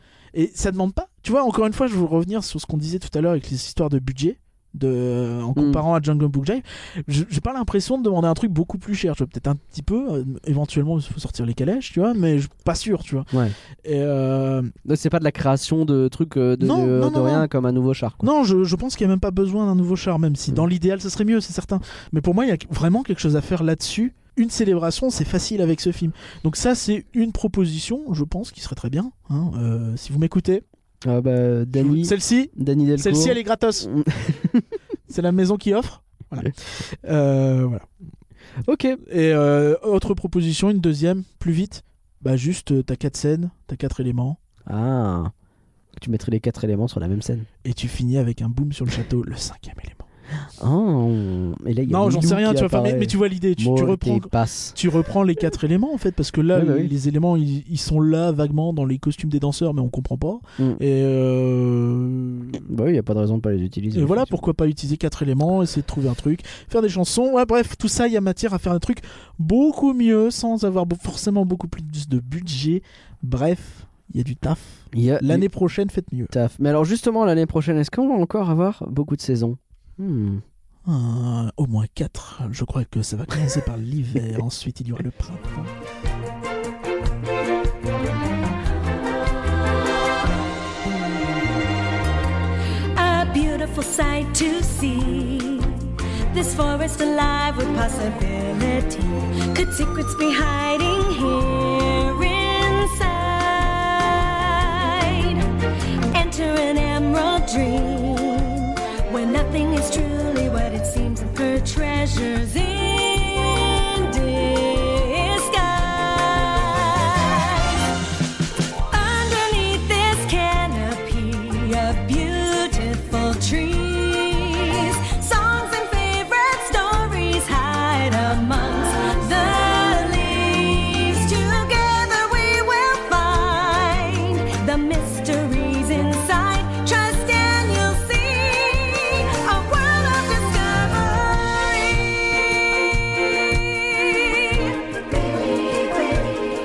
Et ça demande pas. Tu vois, encore une fois, je veux revenir sur ce qu'on disait tout à l'heure avec les histoires de budget. De, Hmm. en comparant à Jungle Book Jive, je- j'ai pas l'impression de demander un truc beaucoup plus cher. Tu vois, peut-être un petit peu, euh, éventuellement, il faut sortir les calèches, tu vois, mais je pas sûr, tu vois. Ouais. Et euh, Donc, C'est pas de la création de trucs euh, de, Non, de- non, de non, rien non. comme un nouveau char. Quoi. Non, je, je pense qu'il n'y a même pas besoin d'un nouveau char, même si Mm. dans l'idéal, ce serait mieux, c'est certain. Mais pour moi, il y a vraiment quelque chose à faire là-dessus. Une célébration, c'est facile avec ce film. Donc ça, c'est une proposition, je pense, qui serait très bien. hein. Euh, si vous m'écoutez, Ah bah, je vous- Danny, celle-ci, Danny Delcourt. Mm. celle-ci, elle est gratos. c'est la maison qui offre. Voilà. Euh, voilà. Ok. Et euh, autre proposition, une deuxième, plus vite. Bah juste, euh, t'as quatre scènes, t'as quatre éléments, Ah. Tu mettrais les quatre éléments sur la même scène. et tu finis avec un boom sur le château, le cinquième élément. Oh. Et là, il y a Non, j'en Milou sais rien, qui tu vas faire, mais, apparaît. mais tu vois l'idée, tu, tu Moltes reprends passes. tu reprends les quatre éléments en fait parce que là Oui, bah les, oui. les éléments ils, ils sont là vaguement dans les costumes des danseurs mais on comprend pas Mm. et, euh, Bah oui, y a pas de raison de pas les utiliser. et voilà pourquoi pas utiliser quatre éléments essayer de trouver un truc faire des chansons ouais bref tout ça il y a matière à faire un truc beaucoup mieux sans avoir be- forcément beaucoup plus de budget bref il y a du taf Il y a l'année prochaine faites mieux du taf. Mais alors justement, l'année prochaine, est-ce qu'on va encore avoir beaucoup de saisons Hmm. Ah, au moins quatre je crois que ça va commencer par l'hiver ensuite il y aura le printemps a beautiful sight to see. This forest alive with possibility. Could secrets be hiding here inside? Enter an emerald dream where nothing is truly what it seems and her treasures in disguise. Underneath this canopy of beautiful trees, songs and favorite stories hide amongst the leaves. Together we will find the mysteries inside. Trust and you'll see a world of discovery.